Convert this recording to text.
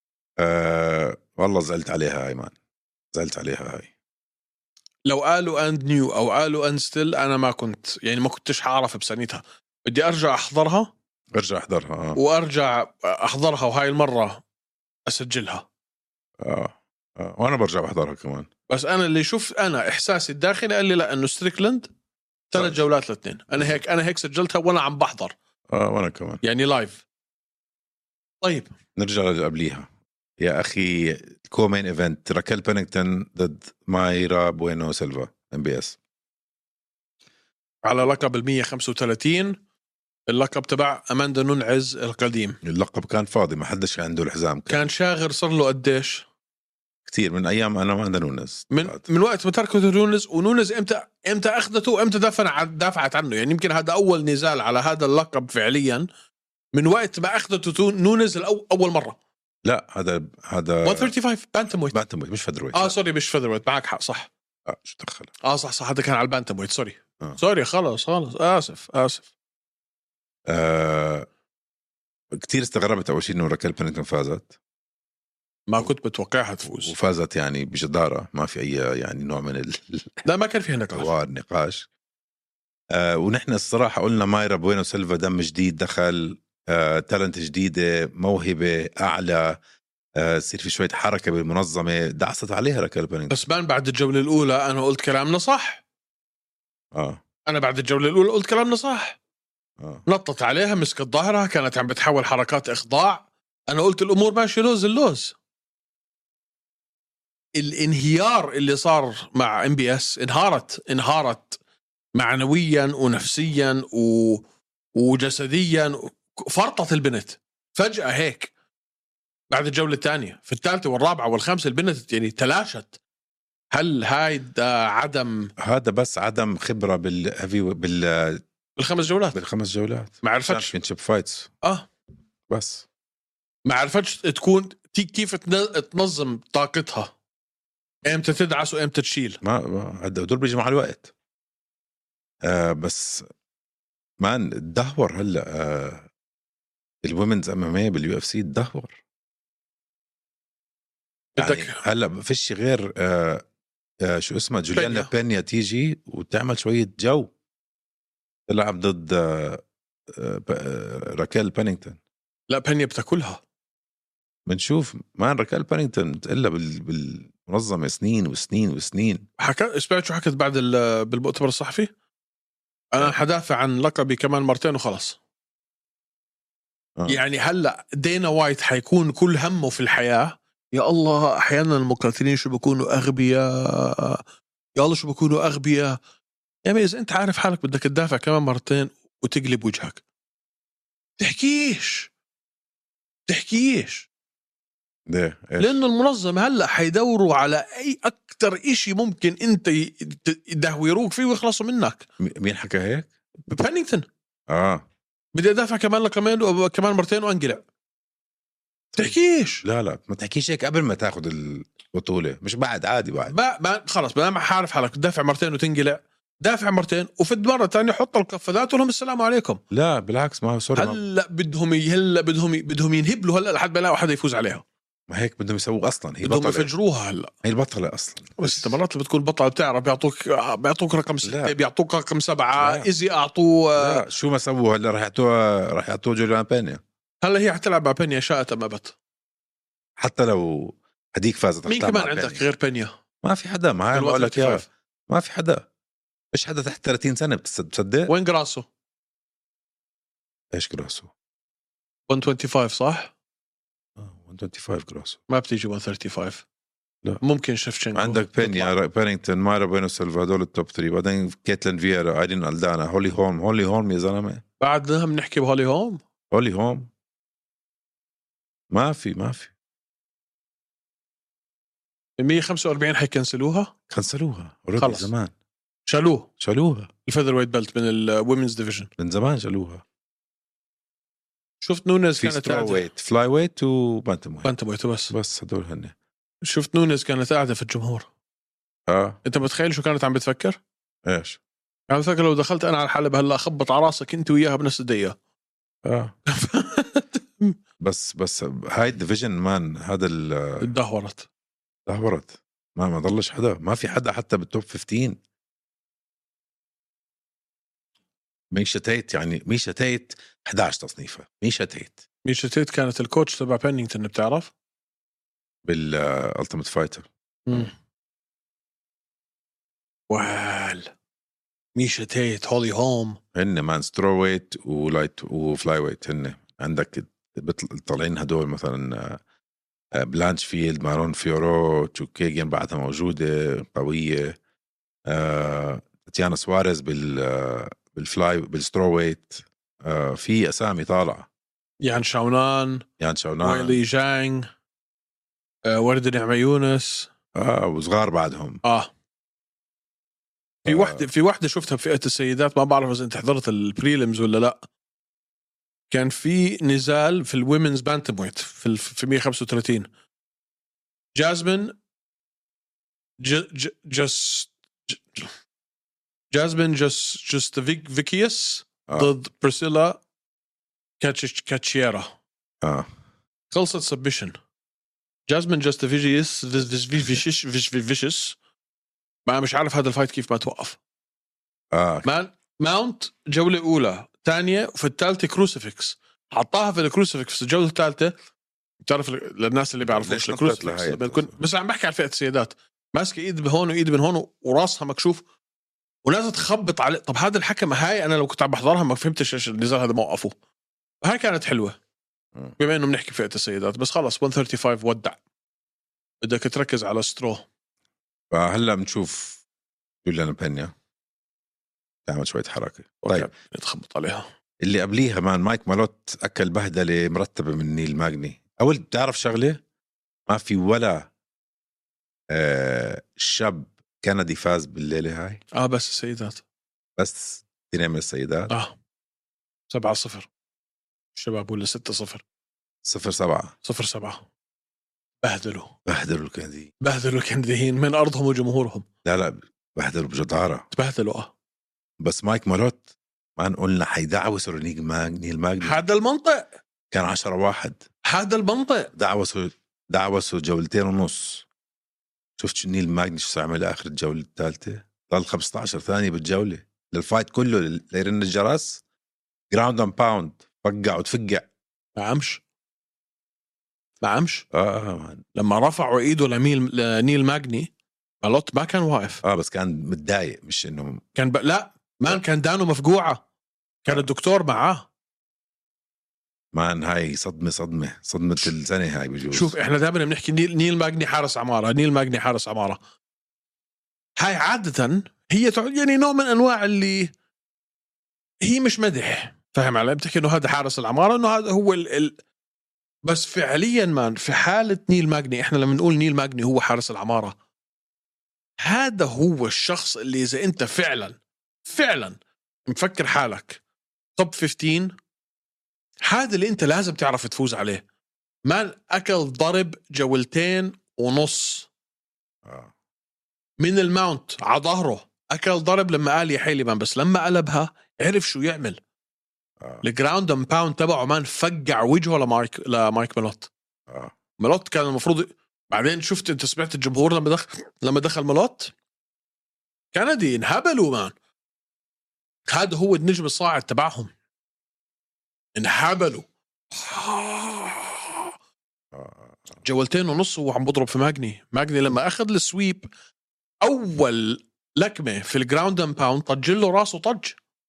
آه والله زعلت عليها هاي مان زعلت عليها هاي لو قالوا اند نيو او قالوا اند ستيل انا ما كنت يعني ما كنتش حعرف بسنتها بدي ارجع احضرها ارجع احضرها آه. وارجع احضرها وهاي المره اسجلها آه. آه. وانا برجع بحضرها كمان بس انا اللي شفت انا احساسي الداخلي قال لي لا انه ستريكلاند ثلاث صح. جولات الاثنين انا هيك انا هيك سجلتها وانا عم بحضر اه وانا كمان يعني لايف طيب نرجع للي قبليها يا اخي الكومين ايفنت راكل بانكتون ضد مايرا بوينو سيلفا ام بي اس على لقب ال 135 اللقب تبع اماندا ننعز القديم اللقب كان فاضي ما حدش كان عنده الحزام كان كان شاغر صار له قديش كثير من ايام انا ما عندنا نونز من من وقت ما تركته نونز ونونز امتى امتى اخذته وامتى دافن عن دافعت عنه يعني يمكن هذا اول نزال على هذا اللقب فعليا من وقت ما اخذته تو- نونز الأو- اول مره لا هذا هذا 135 بانتم ويت بانتم ويت مش فدر ويت اه سوري مش فيذر ويت معك حق صح آه، شو دخل اه صح صح هذا كان على البانتم ويت سوري آه. سوري خلص خلص اسف اسف آه كثير استغربت اول شيء انه راكل بانكتون فازت ما كنت متوقعها تفوز وفازت يعني بجداره ما في اي يعني نوع من ال- لا ما كان فيها نقاش حوار نقاش آه ونحن الصراحه قلنا مايرا بوينو سيلفا دم جديد دخل آه تالنت جديده موهبه اعلى آه صير في شويه حركه بالمنظمه دعست عليها راكل بانينج بس بان بعد الجوله الاولى انا قلت كلامنا صح اه انا بعد الجوله الاولى قلت كلامنا صح اه نطت عليها مسكت ظهرها كانت عم بتحاول حركات اخضاع انا قلت الامور ماشيه لوز اللوز الانهيار اللي صار مع ام بي اس انهارت انهارت معنويا ونفسيا و... وجسديا فرطت البنت فجأة هيك بعد الجولة الثانية في الثالثة والرابعة والخامسة البنت يعني تلاشت هل هيدا عدم هذا بس عدم خبره بالهيفي بال بالخمس جولات بالخمس جولات ما عرفتش شيب فايتس اه بس ما عرفتش تكون تي- كيف تن- تنظم طاقتها امتى تدعس وامتى تشيل ما ما- هاد- هدول بيجوا مع الوقت آه بس مان تدهور هلا آه الومنز ام ام باليو اف سي تدهور يعني بدك هلا ما فيش غير آه آه شو اسمها جوليانا بينيا. بينيا تيجي وتعمل شويه جو تلعب ضد آه آه ب- آه، راكيل بانينغتون لا بنيا بتاكلها بنشوف مان راكيل بانينغتون بتقلها بال- بالمنظمه سنين وسنين وسنين حكى سمعت شو حكت بعد ال- بالمؤتمر الصحفي انا حدافع عن لقبي كمان مرتين وخلص آه. يعني هلا دينا وايت حيكون كل همه في الحياه يا الله احيانا المقاتلين شو بيكونوا اغبياء قالوا شو بكونوا اغبياء يا عمي اذا انت عارف حالك بدك تدافع كمان مرتين وتقلب وجهك تحكيش تحكيش ليه إيه، إيش؟ لانه المنظمه هلا حيدوروا على اي اكثر إشي ممكن انت ي- ت- يدهوروك فيه ويخلصوا منك مي- مين حكى هيك؟ بانينغتون اه بدي ادافع كمان لكمان كمان مرتين وانقلع تحكيش لا لا ما تحكيش هيك قبل ما تاخذ البطوله مش بعد عادي بعد ما ما خلص ما ما عارف حالك تدافع مرتين وتنقلع دافع مرتين وفد مره ثانيه حط القفازات ولهم السلام عليكم لا بالعكس ما هو سوري ما- هلا بدهم ي- هلا بدهم ي- بدهم ينهبلوا هلا لحد ما يلاقوا حدا يفوز عليها ما هيك بدهم يسووا اصلا هي بدهم بطله يفجروها هلا هي البطله اصلا بس انت مرات اللي بتكون بطل بتعرف بيعطوك بيعطوك رقم لا. ستة بيعطوك رقم سبعة لا. ايزي اعطوه آه، لا شو ما سووا هلا رح يعطوها رح يعطوها جوليان بانيا هلا هي حتلعب مع بنيا شاءت ام ابت حتى لو هديك فازت رح مين تلعب كمان مع عندك بانيا. غير بنيا ما في حدا ما هي بقول لك يا ما في حدا فيش حدا تحت 30 سنه بتصد- بتصدق وين جراسو ايش كراسو 125 صح آه، 125 كراسو ما بتيجي 135 لا. ممكن شفشنكو عندك بينيا را- بينينغتون مايرا بينو سيلفا هدول التوب 3 بعدين كيتلين فييرا ايرين الدانا هولي هوم هولي هوم يا زلمه بعدها بنحكي بهولي هوم هولي هوم ما في ما في 145 حيكنسلوها كنسلوها already خلص. زمان شالوه شالوها الفيذر ويت بيلت من الومنز ديفيجن من زمان شالوها شفت نونز في كانت ستار قاعده ويت فلاي ويت وبانتم ويت بانتم ويت بس بس هدول هن شفت نونز كانت قاعده في الجمهور اه انت متخيل شو كانت عم بتفكر؟ ايش عم بتفكر لو دخلت انا على الحلبه هلا اخبط على راسك انت وياها بنفس الدقيقه اه بس بس هاي الديفيجن مان هذا ال- تدهورت دهورت ما ما ضلش حدا ما في حدا حتى بالتوب 15 ميشا تيت يعني ميشا تيت 11 تصنيفه ميشا تيت ميشا تيت كانت الكوتش تبع بانينغتون بتعرف؟ بالالتيميت فايتر وال ميشا تيت هولي هوم هن مان سترو ويت ولايت وفلاي ويت هن عندك بطل- طالعين هدول مثلا آه، بلانش فيلد مارون فيورو تشوكيجن بعدها موجوده قويه آه، تاتيانا سواريز بال آه، بالفلاي بالسترو ويت آه، في اسامي طالعه يعني شاونان يان شاونان ويلي جانج آه، ورد نعمة يونس اه وصغار بعدهم اه في آه. وحده في وحده شفتها بفئه السيدات ما بعرف اذا انت حضرت البريلمز ولا لا كان في نزال في الويمنز بانتم ويت في ال- في 135 جازمين ج ج جس ج- جازمين جس جست فيك فيكيس آه. ضد برسيلا كاتش كاتشيرا اه خلصت سبشن جازمين جاستيفيجيس فيشيش فيشيس ما مش عارف هذا الفايت كيف ما توقف اه مان ماونت جوله اولى ثانيه وفي الثالثه كروسيفكس حطاها في الكروسيفكس الجوله الثالثه بتعرف ال- للناس اللي ليش بيعرفوش نطلت لها الكروسيفكس هي بتكون الكروسيفكس؟ بس عم بحكي عن فئه السيدات ماسكه ايد من هون وايد من هون وراسها مكشوف ونازله تخبط عليه طب هذا الحكم هاي انا لو كنت عم بحضرها ما فهمتش ايش النزال هذا موقفه هاي كانت حلوه مم. بما انه بنحكي فئه السيدات بس خلص 135 ودع بدك تركز على سترو فهلا بنشوف جوليان بينيا تعمل شويه حركه طيب أوكي، تخبط عليها اللي قبليها مان مايك مالوت اكل بهدله مرتبه من نيل ماجني اول بتعرف شغله ما في ولا آه شاب كندي فاز بالليله هاي اه بس السيدات بس اثنين من السيدات اه 7 0 الشباب ولا 6 0 صفر سبعة 0 7 بهدلوا بهدلوا الكندي بهدلوا الكنديين من ارضهم وجمهورهم لا لا بهدلوا بجدارة تبهدلوا اه بس مايك مالوت مان قلنا حيدعوسوا نيل ماج- نيل ماجني هذا المنطق كان عشرة واحد هذا المنطق دعوسوا دعوسوا جولتين ونص شفت شو نيل ماجني شو صار عمل اخر الجوله الثالثه ضل 15 ثانيه بالجوله للفايت كله لل- ليرن الجرس جراوند اند باوند فقع وتفقع ما عمش ما عمش اه اه مان. لما رفعوا ايده لميل لنيل ماجني مالوت ما كان واقف اه بس كان متضايق مش انه كان ب... لا مان كان دانه مفقوعه كان الدكتور معاه مان هاي صدمه صدمه صدمه السنه هاي بجوز شوف احنا دائما بنحكي نيل, نيل ماجني حارس عماره نيل ماجني حارس عماره هاي عادة هي تعد يعني نوع من انواع اللي هي مش مدح فاهم علي؟ بتحكي انه هذا حارس العماره انه هذا هو ال... ال... بس فعليا مان في حاله نيل ماجني احنا لما نقول نيل ماجني هو حارس العماره هذا هو الشخص اللي اذا انت فعلا فعلا مفكر حالك توب 15 هذا اللي انت لازم تعرف تفوز عليه مان اكل ضرب جولتين ونص آه. من الماونت على ظهره اكل ضرب لما قال يا حيلي مان بس لما قلبها عرف شو يعمل آه. الجراوند اند باوند تبعه مان فقع وجهه لمايك لمايك ملوت آه. ملوت كان المفروض بعدين شفت انت سمعت الجمهور لما دخل لما دخل ملوت كندي انهبلوا مان هذا هو النجم الصاعد تبعهم انهبلوا آه. جولتين ونص وهو عم بضرب في ماجني ماجني لما اخذ السويب اول لكمه في الجراوند اند باوند طج له راسه طج